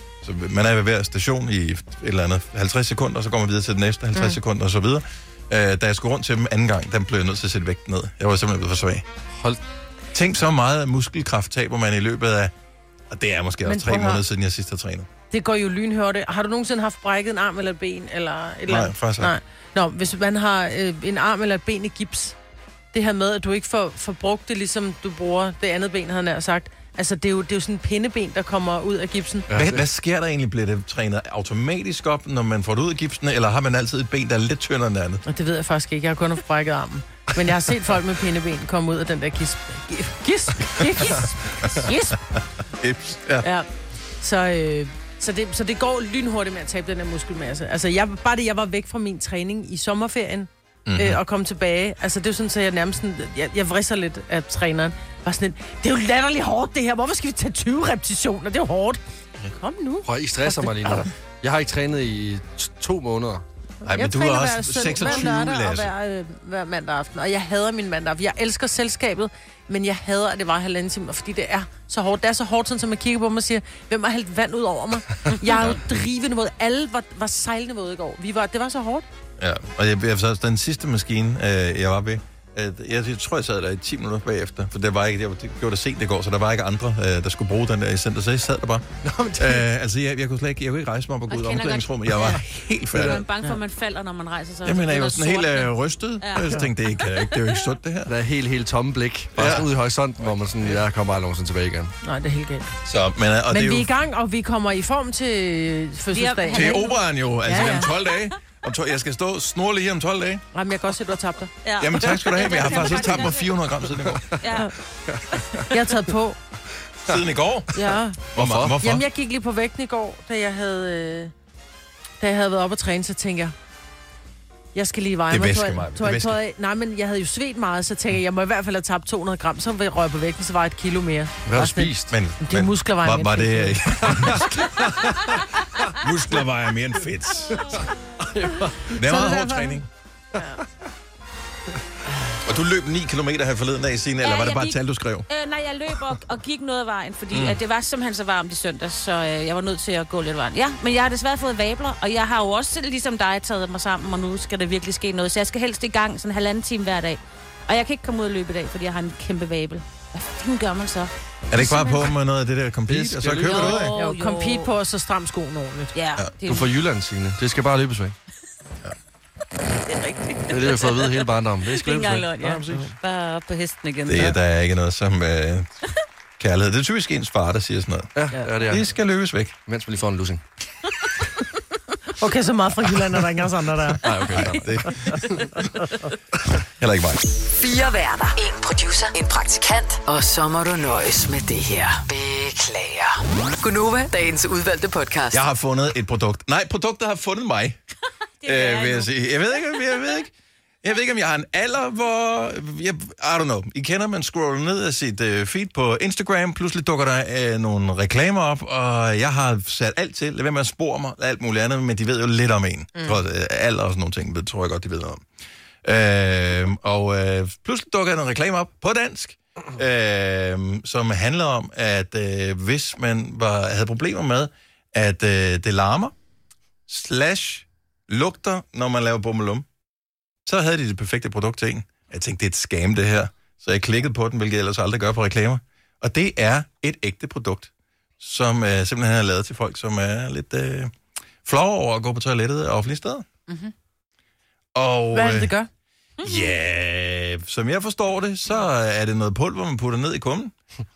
Så man er ved hver station i et eller andet 50 sekunder, og så går man videre til den næste 50 mm. sekunder og så videre. Øh, da jeg skulle rundt til dem anden gang, den blev jeg nødt til at sætte vægten ned. Jeg var simpelthen blevet for svag. Hold. Tænk så meget muskelkraft taber man i løbet af, og det er måske Men også tre prøv at høre. måneder siden, jeg sidst har trænet. Det går jo lynhørte. Har du nogensinde haft brækket en arm eller et ben? Eller et eller Nej, andet? faktisk ikke. Nej. Nå, hvis man har øh, en arm eller et ben i gips, det her med, at du ikke får, får brugt det, ligesom du bruger det andet ben, havde jeg nær sagt. Altså, det er, jo, det er jo sådan en pindeben, der kommer ud af gipsen. Ja. Hvad, hvad sker der egentlig? Bliver det trænet automatisk op, når man får det ud af gipsen, eller har man altid et ben, der er lidt tyndere end det andet? Og det ved jeg faktisk ikke. Jeg har kun haft brækket armen. Men jeg har set folk med pindeben komme ud af den der gisp. Gi- Gisp? Gisp? Gisp? Gips, ja. Ja. Så, øh, så, det, så det går lynhurtigt med at tabe den her muskelmasse. Altså, jeg, bare det, jeg var væk fra min træning i sommerferien, mm-hmm. øh, og kom tilbage. Altså, det er jo sådan, så jeg nærmest sådan, jeg, jeg vrisser lidt af træneren. Bare sådan lidt, det er jo latterligt hårdt, det her. Hvorfor skal vi tage 20 repetitioner? Det er jo hårdt. Kom nu. Prøv, I stresser mig lige nu. Jeg har ikke trænet i t- to måneder. Ej, men jeg du træner er hver også søndag, 26, hver lørdag Lasse. Og hver, øh, hver mandag aften. Og jeg hader min mandag aften. Jeg elsker selskabet, men jeg hader, at det var halvanden time, fordi det er så hårdt. Det er så hårdt, sådan, som man kigger på mig og siger, hvem har hældt vand ud over mig? Jeg er jo drivende våd. Alle var, var sejlende våde i går. Vi var, det var så hårdt. Ja, og jeg, jeg, så den sidste maskine, øh, jeg var ved, Øh, Jeg, jeg tror, jeg sad der i 10 minutter bagefter, for der var ikke, jeg, det gjorde det sent i går, så der var ikke andre, øh, der skulle bruge den der i center, så jeg sad der bare. Nå, men det, Øh, altså, jeg, jeg, kunne slet ikke, jeg kunne ikke rejse mig op og gå Jeg ud af kender godt- omklædningsrummet. Jeg var helt Ja. færdig. Man er bange for, at man falder, når man rejser sig. Jamen, jeg var er sådan helt øh, rystet, Ja. og jeg tænkte, det kan jeg ikke, det er jo ikke sundt, det her. der er helt, helt tomme blik. Bare Ja. ja. ud i horisonten, hvor man sådan, jeg kommer bare nogensinde tilbage igen. Nej, det er helt galt. Så, men, øh, og det Men er vi er i jo gang, og vi kommer i form til fødselsdagen. Vi til er- operan jo, altså Ja, ja. om 12 dage. Om 12, jeg skal stå snorlig lige om 12 dage. Jamen, jeg kan godt se, at du har tabt dig. Ja. Jamen tak skal du have, men jeg har Ja, faktisk det også var tabt mig godt. 400 gram siden i går. Ja. Jeg har taget på. Siden i går? Ja. Hvorfor? Hvorfor? Jamen, jeg gik lige på vægten i går, da jeg havde, øh, da jeg havde været op og træne, så tænkte jeg, jeg skal lige veje Det er mig. væske, Tog jeg- Maja. Det tog jeg er væske. tøjet af? Nej, men jeg havde jo svedt meget, så tænkte jeg, jeg må i hvert fald have tabt 200 gram, så røg jeg på vægten, så var jeg et kilo mere. Hvad har du Resten- spist? Men, Det er men, muskler, var, var, en var anden det... ting. muskler vejer mere end fedt. Det er Så er det meget hård derfor. træning. Og du løb 9 km her forleden dag, Signe, eller Ja, var det jeg bare et gik- tal, du skrev? Øh, nej, jeg løb og, og gik noget af vejen, fordi mm. at det var simpelthen så varmt i søndags, så øh, jeg var nødt til at gå lidt af vejen. Ja, men jeg har desværre fået vabler, og jeg har jo også ligesom dig taget mig sammen, og nu skal der virkelig ske noget. Så jeg skal helst i gang sådan en halvanden time hver dag. Og jeg kan ikke komme ud og løbe i dag, fordi jeg har en kæmpe vabel. Hvad fanden gør man så? Er det ikke bare på med noget af det der compete, og så skal køber du løbe. ud af? Jo, compete på, og så stram skoen ordentligt. Ja, ja det Du får Jylland, Signe. Det skal bare løbes væk. Ja. Det er det, jeg har fået at vide hele barndommen. Det Det skal er ikke løbes engang væk. løgn, ja. Bare op på hesten igen. Det, er- der er ikke noget som øh, kærlighed. Det er typisk ens far, der siger sådan noget. Ja, ja, det er. Det skal løbes væk. Mens vi lige får en lussing. Okay, så meget fra Jylland, og der er ikke engang andre, der er. Nej, okay. Nej, det... Heller ikke mig. Fire værter. En producer. En praktikant. Og så må du nøjes med det her. Beklager. Gunova, dagens udvalgte podcast. Jeg har fundet et produkt. Nej, produktet har fundet mig, øh, vil jeg sige. Jeg ved ikke, om- jeg ved ikke. Jeg ved ikke, om jeg har en alder, hvor... Jeg, I don't know. I kender, man scroller ned af sit øh, feed på Instagram. Pludselig dukker der øh, nogle reklamer op, og jeg har sat alt til. Lad være med at spore mig og alt muligt andet, men de ved jo lidt om en. Mm. Trods, øh, alder og sådan nogle ting, det tror jeg godt, de ved noget om. Øh, og øh, pludselig dukker der en reklame op på dansk, øh, som handler om, at øh, hvis man var, havde problemer med, at øh, det larmer, slash lugter, når man laver bummelum, så havde de det perfekte produkt til en. Jeg tænkte, det er et scam, det her. Så jeg klikkede på den, hvilket jeg ellers aldrig gør på reklamer. Og det er et ægte produkt, som øh, simpelthen er lavet til folk, som er lidt øh, flove over at gå på toilettet af offentlige steder. Mm-hmm. Og, Hvad er det, øh, det gør? Ja, som jeg forstår det, så er det noget pulver, man putter ned i kummen.